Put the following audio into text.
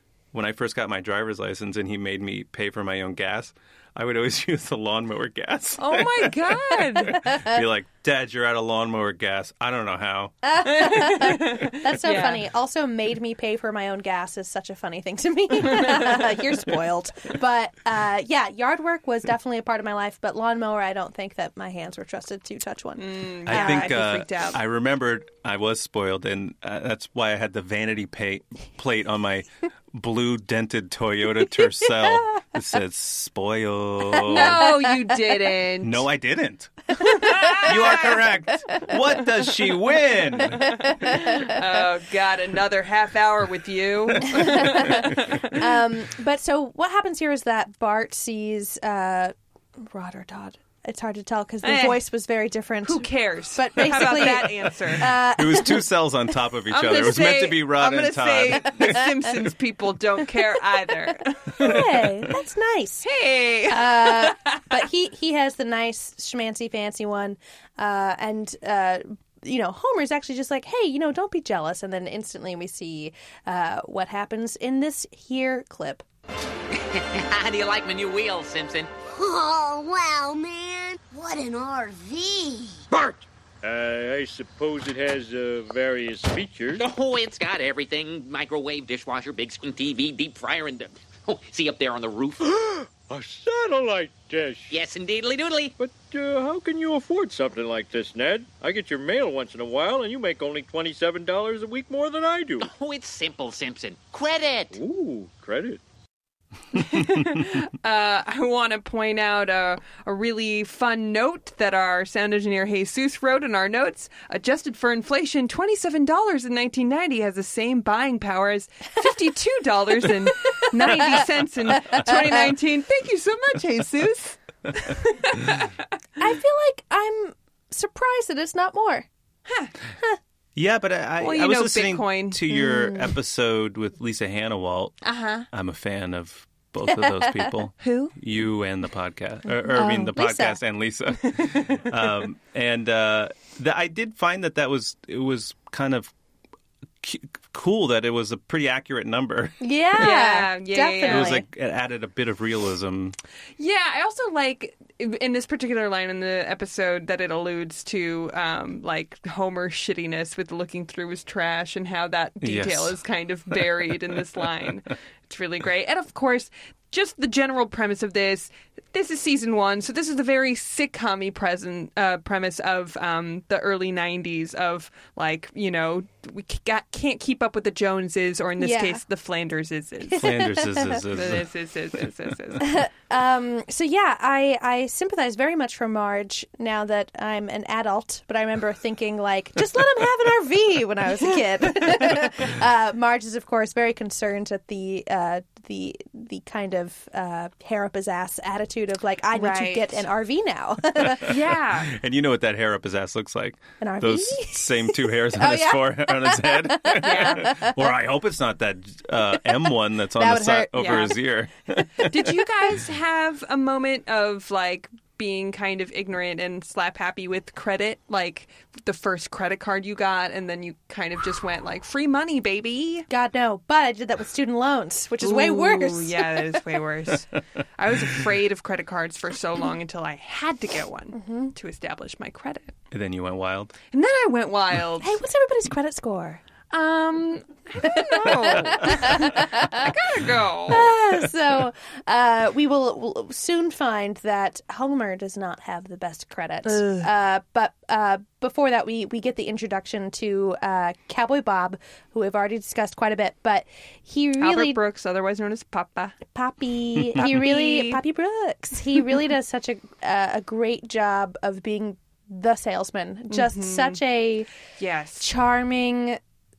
when I first got my driver's license and he made me pay for my own gas. I would always use the lawnmower gas. Oh my god. Be like, Dad, you're out of lawnmower gas. I don't know how. That's so Yeah. funny. Also, made me pay for my own gas is such a funny thing to me. You're spoiled. But uh, yeah, yard work was definitely a part of my life, but lawnmower, I don't think that my hands were trusted to touch one. Mm. I I'd think be uh, freaked out. I remembered I was spoiled, and uh, that's why I had the vanity pay- plate on my blue dented Toyota Tercel that says spoiled. No, you didn't. No, I didn't. you are correct. What does she win? Oh god, another half hour with you. Um, but so what happens here is that Bart sees uh, Rod or Todd. It's hard to tell because the Eh. voice was very different. Who cares? But how about basically- that answer? It was two cells on top of each uh, I'm other. gonna It was meant say- to be Rod I'm and Todd. gonna say the Simpsons people don't care either. hey, that's nice. Hey, Uh, but he he has the nice schmancy fancy one, uh, and uh, you know Homer's actually just like, hey, you know, don't be jealous. And then instantly we see uh, what happens in this here clip. How do you like my new wheels, Simpson? Oh, wow, man. What an RV. Uh, I suppose it has uh, various features. Oh, it's got everything microwave, dishwasher, big screen TV, deep fryer, and. uh, Oh, see up there on the roof? A satellite dish. yes, indeed, doodly. But uh, how can you afford something like this, Ned? I get your mail once in a while, and you make only twenty-seven dollars a week more than I do. Oh, it's simple, Simpson. Credit. Ooh, credit. uh, I want to point out a, a really fun note that our sound engineer Jesus wrote in our notes. Adjusted for inflation, twenty-seven dollars in nineteen ninety has the same buying power as fifty-two dollars and ninety cents in twenty nineteen. Thank you so much, Jesus. I feel like I'm surprised that it's not more. Yeah, but I, I, Well, I you was know listening Bitcoin. Hmm. to your episode with Lisa Hannawalt. Uh-huh. I'm a fan of both of those people. Who? Oh, You and the podcast. Or, or I mean, the Lisa. podcast and Lisa. um, and uh, the, I did find that that was, it was kind of c- cool that it was a pretty accurate number. Yeah, yeah, yeah, yeah. It was definitely. It was like, it added a bit of realism. Yeah, I also like in this particular line in the episode that it alludes to um, like Homer's shittiness with looking through his trash and how that detail Yes. is kind of buried in this line. It's really great. And of course, just the general premise of this this is season one, so this is the very sitcom present uh, premise of um, the early 90s of like, you know, we c- got, can't keep up with the Joneses or in this Yeah. case, the Flanderses. Flanders is, is, is- this is, is, is, is, is. Um, so yeah, I, I sympathize very much for Marge now that I'm an adult, but I remember thinking like, just let him have an RV when I was a kid. uh, Marge is of course very concerned at the uh, the the kind of uh, hair up his ass attitude of like, I need to Right. get an RV now. Yeah. And you know what that hair up his ass looks like? An RV? Those same two hairs Oh, on his yeah? forehead, on his head. or I hope it's not that uh, M one that's on That the would side hurt, over yeah. his ear. Did you guys have a moment of like being kind of ignorant and slap happy with credit, like the first credit card you got, and then you kind of just went like free money, baby. God no, but I did that with student loans, which is way Ooh, worse. yeah, that is way worse. I was afraid of credit cards for so long until I had to get one Mm-hmm. to establish my credit. And then you went wild. And then I went wild. Hey, what's everybody's credit score? Um, I don't know. I gotta go. Uh, so uh, we will will soon find that Homer does not have the best credit. Uh, but uh, before that, we, we get the introduction to uh, Cowboy Bob, who we've already discussed quite a bit. But he really Albert Brooks, otherwise known as Papa. Poppy. He really Poppy Brooks. He really does such a uh, a great job of being the salesman. Just such a Yes. charming